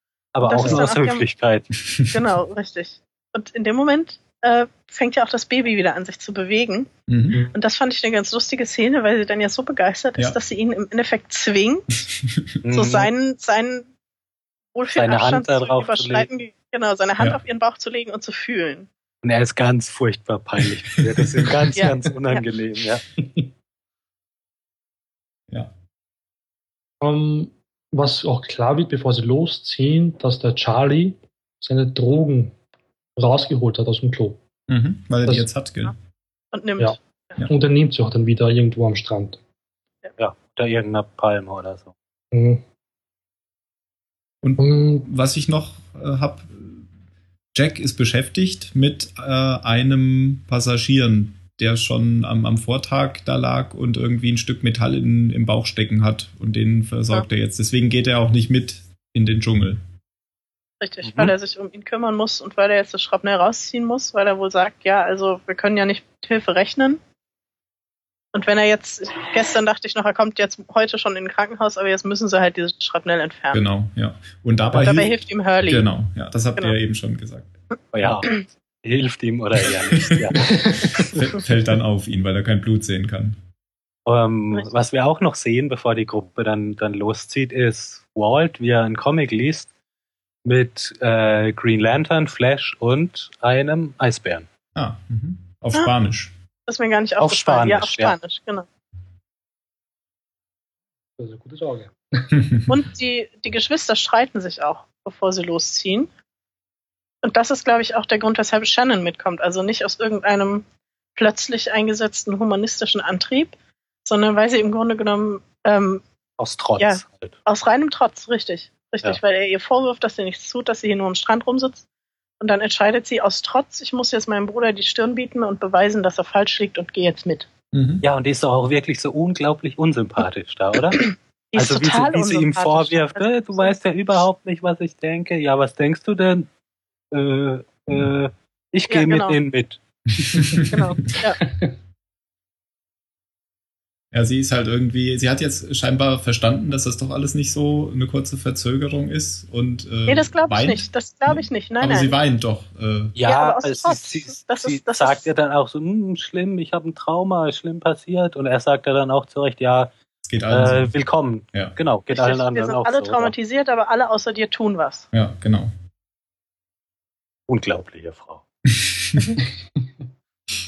Aber Das auch ist nur aus Höflichkeit. Genau, richtig. Und in dem Moment äh, fängt ja auch das Baby wieder an, sich zu bewegen. Mhm. Und das fand ich eine ganz lustige Szene, weil sie dann ja so begeistert ist, Ja. dass sie ihn im Endeffekt zwingt, so Mhm. seinen, seinen Seine Wohlfühlabstand Hand da zu drauf zu überschreiten, genau, seine Hand Ja. auf ihren Bauch zu legen und zu fühlen. Und er ist ganz furchtbar peinlich. Das ist ihm ganz, Ja. ganz unangenehm, ja. ja. Ähm, was auch klar wird, bevor sie losziehen, dass der Charlie seine Drogen rausgeholt hat aus dem Klo. Mhm. Weil er die Das- jetzt hat, gell? Und nimmt. Ja. Ja. Und er nimmt sie auch dann wieder irgendwo am Strand. Ja, oder irgendeiner Palme oder so. Mhm. Und Und was ich noch äh, habe, Jack ist beschäftigt mit äh, einem Passagieren, der schon am, am Vortag da lag und irgendwie ein Stück Metall in, im Bauch stecken hat und den versorgt er jetzt. Deswegen geht er auch nicht mit in den Dschungel. Richtig, Mhm. weil er sich um ihn kümmern muss und weil er jetzt das Schrapnell rausziehen muss, weil er wohl sagt, ja, also wir können ja nicht mit Hilfe rechnen. Und wenn er jetzt, gestern dachte ich noch, er kommt jetzt heute schon in ein Krankenhaus, aber jetzt müssen sie halt dieses Schrapnell entfernen. Genau, ja. Und dabei, Und dabei hilft, hilft ihm Hurley. Genau, ja, das habt Genau. ihr ja eben schon gesagt. Oh ja, hilft ihm oder eher nicht. Ja. Fällt dann auf ihn, weil er kein Blut sehen kann. Ähm, Richtig. was wir auch noch sehen, bevor die Gruppe dann, dann loszieht, ist Walt, wie er einen Comic liest, mit äh, Green Lantern, Flash und einem Eisbären. Ah, mhm. auf Ah. Spanisch. Das ist mir gar nicht Auf aufgefallen. ja, auf Spanisch, ja. Spanisch, genau. das ist eine gute Sorge. Und die, die Geschwister streiten sich auch, bevor sie losziehen. Und das ist, glaube ich, auch der Grund, weshalb Shannon mitkommt. Also nicht aus irgendeinem plötzlich eingesetzten humanistischen Antrieb, sondern weil sie im Grunde genommen ähm, Aus Trotz. Ja. Halt. aus reinem Trotz, richtig. Richtig, Ja. weil er ihr vorwirft, dass sie nichts tut, dass sie hier nur am Strand rumsitzt. Und dann entscheidet sie aus Trotz, ich muss jetzt meinem Bruder die Stirn bieten und beweisen, dass er falsch liegt und gehe jetzt mit. Mhm. Ja, und die ist doch auch wirklich so unglaublich unsympathisch da, oder? Die also wie sie, wie sie ihm vorwirft, äh, du weißt ja überhaupt nicht, was ich denke. Ja, was denkst du denn? Äh, äh, ich Ja, gehe genau. mit denen mit. Genau. Ja. Ja, sie ist halt irgendwie, sie hat jetzt scheinbar verstanden, dass das doch alles nicht so eine kurze Verzögerung ist und äh, Nee, das glaube ich nicht. Das glaube ich nicht. Nein, aber nein. sie weint doch. Äh, Ja, Ja, aber aus also sie, sie, Das sie ist- das sagt ist- ja dann auch so, hm, schlimm, ich habe ein Trauma, ist schlimm passiert. Und er sagt ja dann auch zurecht, ja, es geht allen äh, willkommen. so. Ja, Genau, geht Richtig, allen wir anderen sind auch alle so. traumatisiert, aber alle außer dir tun was. ja, genau. Unglaubliche Frau.